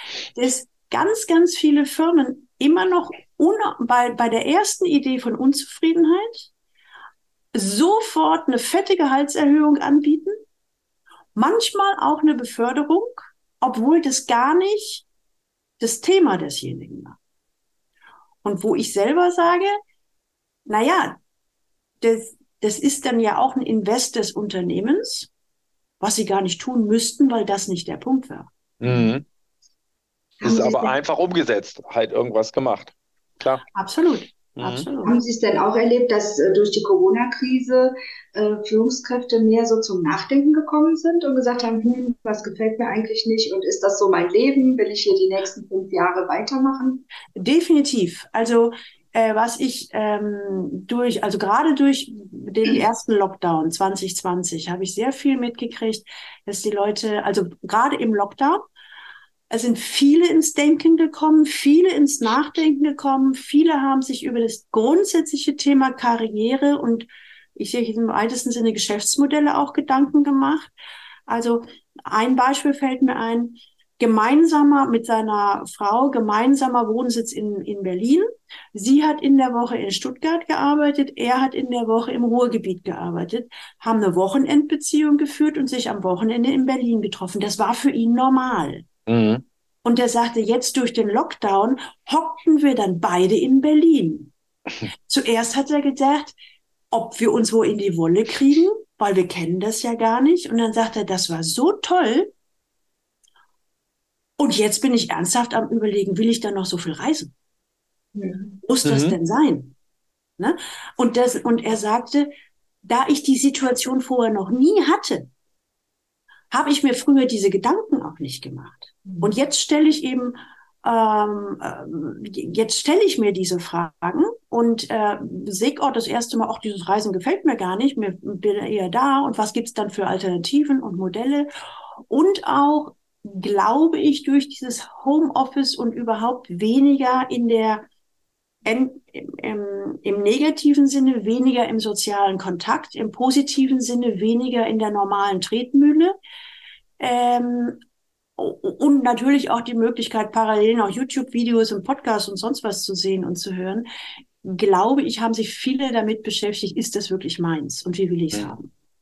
dass ganz, ganz viele Firmen immer noch bei, bei der ersten Idee von Unzufriedenheit sofort eine fette Gehaltserhöhung anbieten, manchmal auch eine Beförderung, obwohl das gar nicht das Thema desjenigen war. Und wo ich selber sage, na ja, das, das ist dann ja auch ein Invest des Unternehmens, was sie gar nicht tun müssten, weil das nicht der Punkt war. Mhm. Ist aber einfach umgesetzt, halt irgendwas gemacht. Klar. Absolut. Mhm. Absolut. Haben Sie es denn auch erlebt, dass äh, durch die Corona-Krise äh, Führungskräfte mehr so zum Nachdenken gekommen sind und gesagt haben, hm, was gefällt mir eigentlich nicht und ist das so mein Leben? Will ich hier die nächsten fünf Jahre weitermachen? Definitiv. Also äh, was ich ähm, durch, also gerade durch den ersten Lockdown 2020 habe ich sehr viel mitgekriegt, dass die Leute, also gerade im Lockdown, es sind viele ins Denken gekommen, viele ins Nachdenken gekommen, viele haben sich über das grundsätzliche Thema Karriere und ich sehe im weitesten Sinne Geschäftsmodelle auch Gedanken gemacht. Also ein Beispiel fällt mir ein, gemeinsamer mit seiner Frau, gemeinsamer Wohnsitz in, in Berlin. Sie hat in der Woche in Stuttgart gearbeitet, er hat in der Woche im Ruhrgebiet gearbeitet, haben eine Wochenendbeziehung geführt und sich am Wochenende in Berlin getroffen. Das war für ihn normal. Mhm. Und er sagte, jetzt durch den Lockdown hockten wir dann beide in Berlin. Zuerst hat er gedacht, ob wir uns wo in die Wolle kriegen, weil wir kennen das ja gar nicht. Und dann sagt er, das war so toll. Und jetzt bin ich ernsthaft am überlegen, will ich dann noch so viel reisen? Mhm. Muss das mhm. denn sein? Ne? Und, das, und er sagte, da ich die Situation vorher noch nie hatte, habe ich mir früher diese Gedanken auch nicht gemacht. Mhm. Und jetzt stelle ich eben, ähm, äh, jetzt stelle ich mir diese Fragen und äh, sehe auch das erste Mal, auch dieses Reisen gefällt mir gar nicht, mir bin eher da und was gibt's dann für Alternativen und Modelle und auch glaube ich durch dieses Homeoffice und überhaupt weniger in der im, im, negativen Sinne weniger im sozialen Kontakt, im positiven Sinne weniger in der normalen Tretmühle. Ähm, und natürlich auch die Möglichkeit, parallel noch YouTube-Videos und Podcasts und sonst was zu sehen und zu hören. Glaube ich, haben sich viele damit beschäftigt, ist das wirklich meins und wie will ich es ja. haben?